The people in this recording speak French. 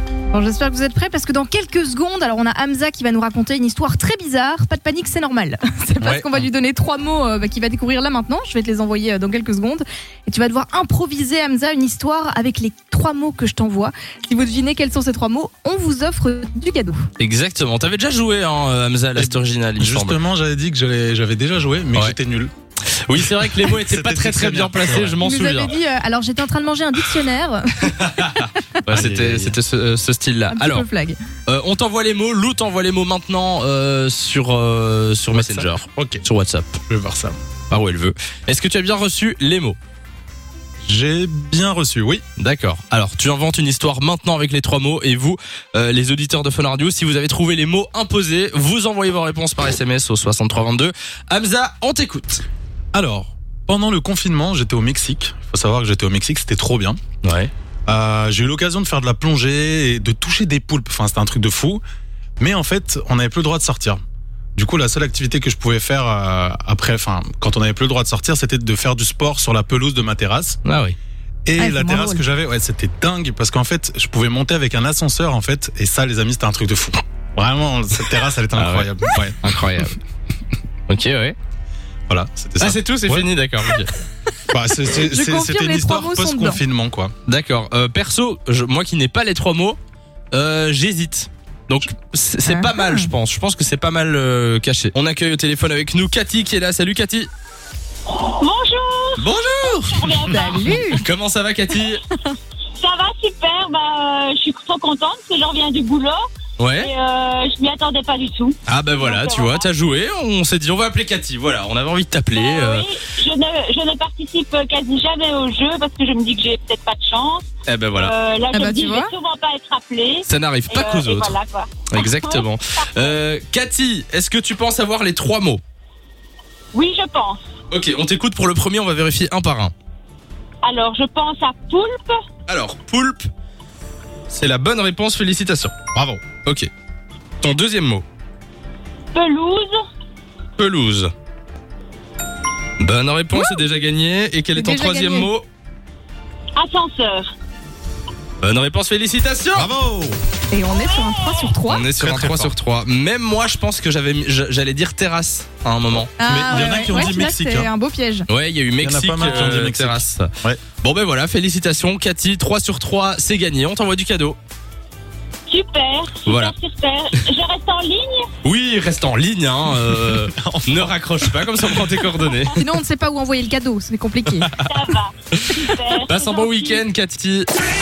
Bon, j'espère que vous êtes prêts parce que dans quelques secondes, alors on a Hamza qui va nous raconter une histoire très bizarre. Pas de panique, c'est normal. C'est parce Ouais. qu'on va lui donner trois mots euh, bah, qu'il va découvrir là maintenant. Je vais te les envoyer euh, dans quelques secondes. Et tu vas devoir improviser, Hamza, une histoire avec les trois mots que je t'envoie. Si vous devinez quels sont ces trois mots, on vous offre du cadeau. Exactement. T'avais déjà joué, hein, euh, Hamza, à l'ast original, il me semble. Justement, j'avais dit que j'allais- j'avais déjà joué, mais que Ouais. j'étais nul. Oui, c'est vrai que les mots étaient pas C'était très très très bien bien. placés, je m'en vous avez souviens. dit, euh, alors j'étais en train de manger un dictionnaire. Ouais, c'était c'était ce, ce style-là. un petit Alors, peu flag. euh, on t'envoie les mots, Lou t'envoie les mots maintenant euh, sur, euh, sur WhatsApp. Messenger, Ok, sur WhatsApp, je vais voir ça. par où elle veut. Est-ce que tu as bien reçu les mots J'ai bien reçu, oui. D'accord. Alors, tu inventes une histoire maintenant avec les trois mots et vous, euh, les auditeurs de Fun Radio, si vous avez trouvé les mots imposés, vous envoyez vos réponses par SMS au 6322. Hamza, on t'écoute. Alors, pendant le confinement, j'étais au Mexique. Faut savoir que j'étais au Mexique, c'était trop bien. Ouais. Euh, j'ai eu l'occasion de faire de la plongée et de toucher des poulpes. Enfin, c'était un truc de fou. Mais en fait, on n'avait plus le droit de sortir. Du coup, la seule activité que je pouvais faire euh, après, enfin, quand on n'avait plus le droit de sortir, c'était de faire du sport sur la pelouse de ma terrasse. Ah oui. Et Ah, c'est moins la terrasse drôle. que j'avais, ouais, c'était dingue parce qu'en fait, je pouvais monter avec un ascenseur en fait, et ça, les amis, c'était un truc de fou. Vraiment, cette terrasse, elle était Ah ouais. incroyable. Ouais, Incroyable. ok, ouais. voilà, c'était ça. Ah, c'est tout, c'est Ouais. fini, d'accord. ok. Bah, c'est- c'est- Je c'est- confirme, C'était une les trois histoire mots sont dedans. post-confinement, quoi. D'accord. Euh, perso, je- moi qui n'ai pas les trois mots, euh, j'hésite. Donc c'est c'est pas Ah. mal, je pense. Je pense que c'est pas mal euh, caché. On accueille au téléphone avec nous Cathy qui est là. Salut Cathy. Bonjour, Bonjour. Salut Comment ça va Cathy ça va super, bah, euh, je suis trop contente parce que je reviens du boulot et Ouais. euh, je m'y attendais pas du tout. Ah ben voilà, tu vois, t'as joué. On s'est dit on va appeler Cathy. Voilà, on avait envie de t'appeler. Euh, euh, oui, je, ne, je ne participe quasi jamais au jeu parce que je me dis que j'ai peut-être pas de chance. Eh ben voilà. Euh, là, Ah je bah, me dis tu que je vois. vais souvent pas être appelée. Ça n'arrive pas Et, euh, qu'aux et autres. voilà, quoi. Exactement. Euh, Cathy, est-ce que tu penses avoir les trois mots Oui, je pense. Ok, on t'écoute pour le premier. On va vérifier un par un. Alors, je pense à poulpe. Alors, poulpe, c'est la bonne réponse, félicitations. Bravo. Ok. Ton deuxième mot, Pelouse, pelouse. Bonne réponse, c'est déjà gagné. Et quel est C'est ton déjà troisième gagné. mot ascenseur. Bonne réponse, félicitations Bravo Et on est sur un 3 sur 3. On est sur Très, un très 3 fort. sur 3. Même moi, je pense que j'avais, mis- je- j'allais dire terrasse à un moment. Mais il y en a qui ont dit celui-là, Mexique, Ah C'est hein. un beau piège. Ouais, il y a eu en a Mexique, pas mal qui ont dit euh, Mexique. terrasse. Ouais. Bon ben voilà, félicitations Cathy, 3 sur 3, c'est gagné. On t'envoie du cadeau. Super, super, Voilà. super. Je reste en ligne. Oui, reste en ligne, hein, euh, ne raccroche pas, comme ça on prend tes coordonnées. Sinon, on ne sait pas où envoyer le cadeau, c'est compliqué. Ça va. Super. Passe un c'est bon gentil. week-end Cathy.